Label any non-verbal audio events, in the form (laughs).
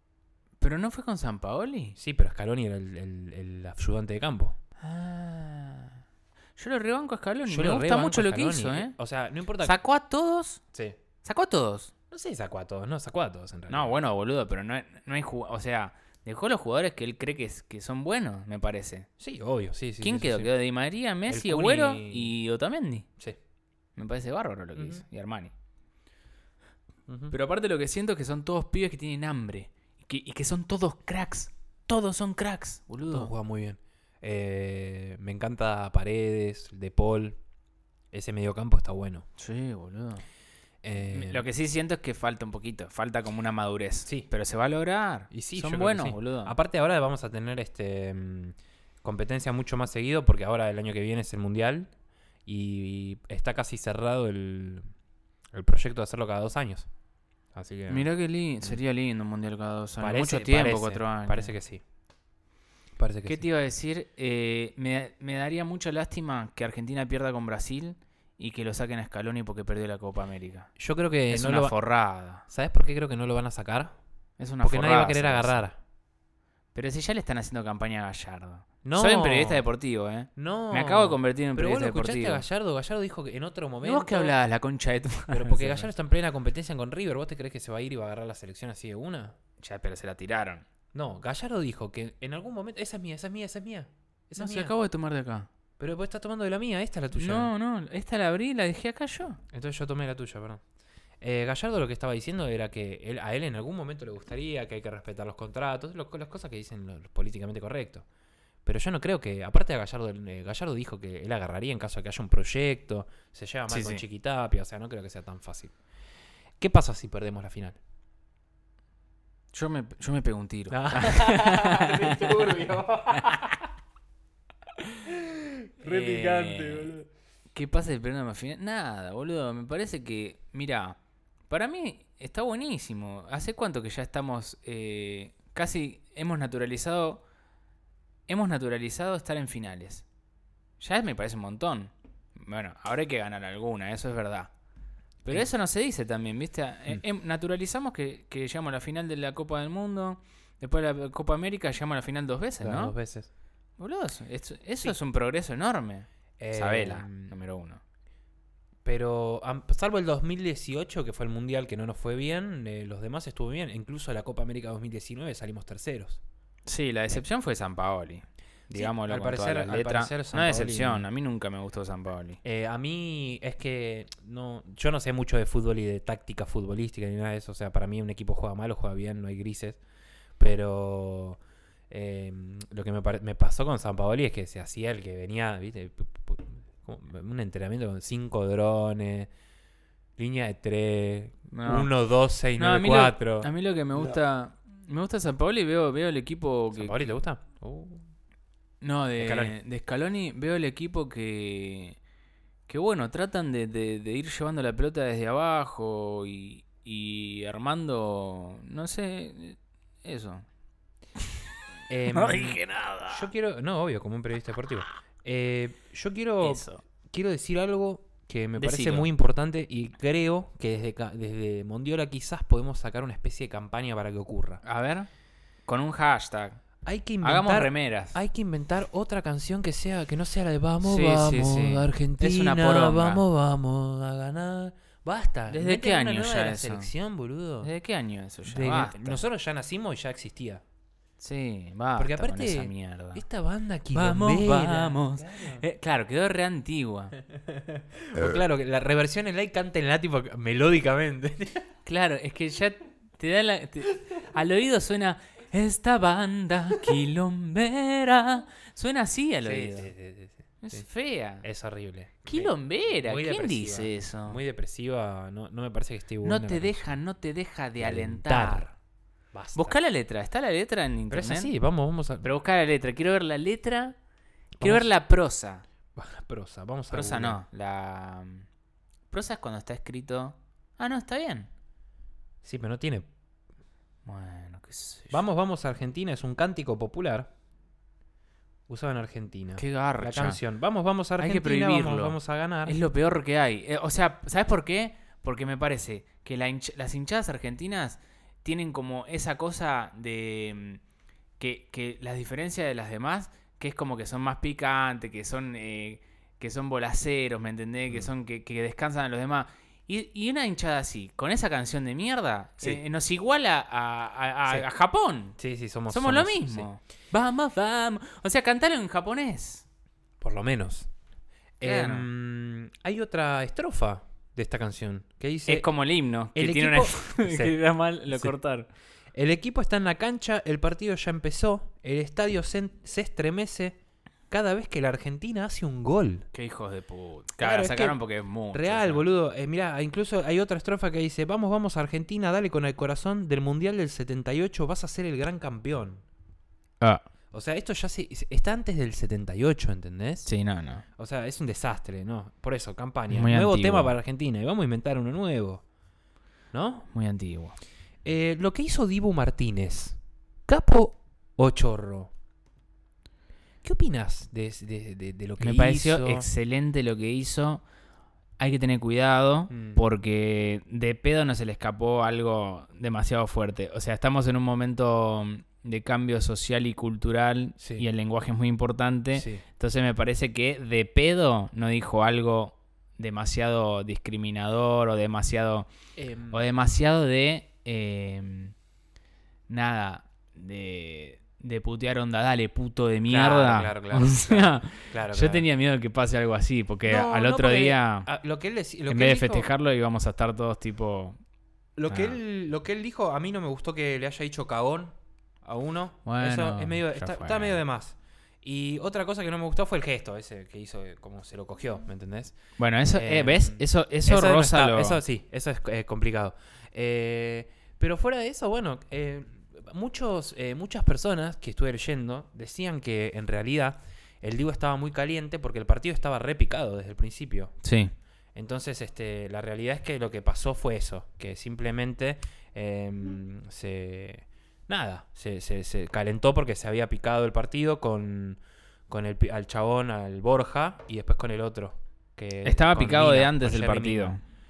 ¿Pero no fue con San Paoli? Sí, pero Scaloni era el, el- el ayudante de campo. Ah. Yo lo rebanco a Scaloni. Yo Me lo gusta rebanco mucho a lo que Scaloni, Oh, hizo, ¿eh? O sea, no importa. Sacó a todos. Sí. Sacó a todos. No sé si sacó a todos, no, sacó a todos en realidad. No, bueno, boludo, pero no, no hay jug- O sea, dejó los jugadores que él cree que, es- que son buenos, me parece. Sí, obvio, sí, sí. ¿Quién sí, sí, quedó? sí. Quedó Di María, Messi, Cuni- Agüero y Otamendi. Sí. Me parece bárbaro lo que hizo. Y Armani. Ujú. Pero aparte lo que siento es que son todos pibes que tienen hambre. Y que, y que son todos cracks. Todos son cracks, Todos boludo. juegan muy bien. Eh, me encanta Paredes, De Paul. Ese mediocampo está bueno. Sí, boludo. Eh, Lo que sí siento es que falta un poquito, falta como una madurez. Sí. Pero se va a lograr. y sí, yo Son creo que buenos, sí. boludo. Aparte ahora vamos a tener este mm, competencia mucho más seguido porque ahora el año que viene es el Mundial y, está casi cerrado el, el proyecto de hacerlo cada dos años. Así que eh, Mirá que lindo, sería lindo un mundial cada dos años. parece- Mucho tiempo, parece- cuatro años. Parece que sí. Parece que ¿Qué sí. te iba a decir? Eh, me, me daría mucha lástima que Argentina pierda con Brasil y que lo saquen a Scaloni porque perdió la Copa América. Yo creo que es Eh, no una lo va- forrada. ¿Sabes por qué creo que no lo van a sacar? Es una Porque nadie va a forrada, querer se me hace. agarrar. Pero si ya le están haciendo campaña a Gallardo. No. Soy un periodista deportivo, ¿eh? No. Me acabo de convertir en Pero vos periodista lo escuchaste deportivo. a Gallardo. Gallardo dijo que en otro ¿Y momento. vos qué hablabas, la concha de tu Pero (laughs) madre? porque Gallardo está en plena competencia con River. ¿Vos te crees que se va a ir y va a agarrar la selección así de una? Ya, pero se la tiraron. No, Gallardo dijo que en algún momento. Esa es mía, esa es mía, esa es mía. Esa No, es se mía. acabo de tomar de acá. Pero vos estás tomando de la mía, esta es la tuya. No, no, esta la abrí y la dejé acá yo. Entonces yo tomé la tuya, perdón. Eh, Gallardo lo que estaba diciendo era que él- a él en algún momento le gustaría que hay que respetar los contratos, lo- las cosas que dicen los, políticamente correctos. Pero yo no creo que, aparte de Gallardo, eh, Gallardo dijo que él agarraría en caso de que haya un proyecto, se lleva mal Sí, con sí. Chiquitapia, o sea, no creo que sea tan fácil. ¿Qué pasa si perdemos la final? Yo me, yo me pego un tiro. Re picante, boludo. Eh, ¿Qué pasa si perdemos la final? Nada, boludo. Me parece que, mira, para mí está buenísimo. ¿Hace cuánto que ya estamos eh, casi hemos naturalizado hemos naturalizado estar en finales? Ya me parece un montón. Bueno, ahora hay que ganar alguna, eso es verdad. Pero eso no se dice también, ¿viste? Eh, em- naturalizamos que, que llegamos a la final de la Copa del Mundo, después de la Copa América llegamos a la final dos veces, Las ¿no? Dos veces. Boludo, eso, eso- eso es un progreso enorme. Eh, Sabela, número uno. Pero am- salvo el 2018, que fue el mundial que no nos fue bien, eh, los demás estuvo bien. Incluso la Copa América 2019 salimos terceros. Sí, la decepción fue San Paoli. Digámoslo al con todas parecer- las al letras. parecer no Sampaoli- decepción, a mí nunca me gustó San Paoli. Eh, a mí es que no, yo no sé mucho de fútbol y de táctica futbolística ni nada de eso. O sea, para mí un equipo juega mal o juega bien, no hay grises. Pero eh, lo que me, pare- me pasó con San Paoli es que se hacía el que venía, ¿viste? Pu- pu- como un entrenamiento con cinco drones, línea de tres, No. uno, dos, seis, No, a, nueve, mí cuatro. lo, a mí lo que me gusta. Me gusta San Paoli, veo, veo el equipo que. ¿San Paoli te gusta? Uh. No, de Scaloni. Scaloni. de Scaloni veo el equipo que. Que bueno, tratan de, de- de ir llevando la pelota desde abajo y, y armando. No sé. Eso. Em, nada. Yo quiero. No, obvio, como un periodista deportivo. Eh, yo quiero. Oh. Quiero decir algo que me parece Decilo. muy importante y creo que desde, ca- desde Mondiola quizás podemos sacar una especie de campaña para que ocurra. A ver. Con un hashtag. Hay que Hagamos inventar. remeras. Hay que inventar otra canción que sea, que no sea la de vamos, Sí, sí, vamos, sí. Argentina, Es una poronga. vamos, vamos, a ganar. Basta. ¿Desde inventen qué una año nueva ya de la eso? selección, boludo? ¿Desde qué año eso ya? De- Basta. nosotros ya nacimos y ya existía. Sí, basta Porque con aparte, esa mierda. Esta banda aquí. Vamos, vamos. Eh, claro, quedó re antigua. O Pues claro, que la reversión en live canta en la tipo (laughs) melódicamente. Claro, es que ya te da la... te- al oído suena... Esta banda quilombera. Suena así al oído. Es fea. Es horrible. Quilombera. Muy ¿Quién depresiva. dice eso? Muy depresiva, no, no me parece que esté buena. no te deja, no te deja de alentar. Basta. Busca la letra. ¿Está la letra en Pero internet? es así, vamos, vamos a. Pero busca la letra. Quiero ver la letra. Quiero Vamos. ver la prosa. Baja prosa, vamos a. Prosa googlear. no. La mm, prosa es cuando está escrito. Ah, no, está bien. Sí, pero no tiene. Bueno, qué sé yo. Vamos, vamos a Argentina, es un cántico popular. Usado en Argentina. Qué la garcha. canción. Vamos, vamos a Hay Argentina, que Vamos, prohibirlo. vamos a ganar. Es lo peor que hay. Eh, o sea, ¿sabes por qué? Porque me parece que la hinch- las hinchadas argentinas tienen como esa cosa de mm, que, que las diferencias de las demás, que es como que son más picantes, que son eh, que son bolaceros, ¿me entendés? Mm. Que son que, que descansan a los demás. Y, y una hinchada así, con esa canción de mierda, Sí. eh, nos iguala a, a- a- Sí. a Japón. Sí, sí, somos. Somos, lo mismo. Vamos, vamos. O sea, cantalo en japonés. sí, por lo menos. Claro. Em, hay otra estrofa de esta canción que dice. es como el himno, que el tiene una... equipo- (laughs) que Sí. era mal, lo Sí. cortaron. El equipo está en la cancha, el partido ya empezó, el estadio se, en- se estremece cada vez que la Argentina hace un gol. Qué hijos de puta. Claro, Claro, la es sacaron que- porque es mucho. Real, ¿no? boludo. Eh, mirá, incluso hay otra estrofa que dice, vamos, vamos Argentina, dale con el corazón del Mundial del 78, vas a ser el gran campeón. O sea, esto ya se, está antes del 78, ¿entendés? Sí, no, no. O sea, es un desastre, ¿no? Por eso, campaña. Muy nuevo antiguo. tema para Argentina y vamos a inventar uno nuevo. ¿No? Muy antiguo. Eh, lo que hizo Dibu Martínez, capo o chorro. ¿Qué opinas de, de- de- de lo que Me pareció hizo? excelente lo que hizo. Hay que tener cuidado Mm. porque de pedo no se le escapó algo demasiado fuerte. O sea, estamos en un momento mm, de cambio social y cultural Sí. y el lenguaje es muy importante. Sí. Entonces me parece que de pedo no dijo algo demasiado discriminador o demasiado o demasiado de eh, nada de, de putear onda, dale puto de mierda. claro, claro, (laughs) O sea, Claro, yo claro. tenía miedo que pase algo así, porque No, al no, otro porque, día, ah, lo que él deci- lo en que vez de él dijo- festejarlo, íbamos a estar todos tipo, Lo que, Ah. él, lo que él dijo, a mí no me gustó que le haya dicho cagón a uno. Bueno, Eso es medio, ya está, fue. está medio de más. Y otra cosa que no me gustó fue el gesto ese que hizo, eh, como se lo cogió, ¿me entendés? bueno, eso, eh, Em, ¿ves? Eso, eso, no rosa está- lo- Eso sí, eso es eh, complicado. Eh, pero fuera de eso, bueno, eh, muchos, eh, muchas personas que estuve leyendo decían que en realidad el Divo estaba muy caliente porque el partido estaba repicado desde el principio. Sí. Entonces, este, la realidad es que lo que pasó fue eso, que simplemente em, se... Nada, se, se- se calentó porque se había picado el partido con, con el, pi- al chabón, al Borja, y después con el otro. Que Estaba con picado de Mina, antes con del Jerry partido. Mina.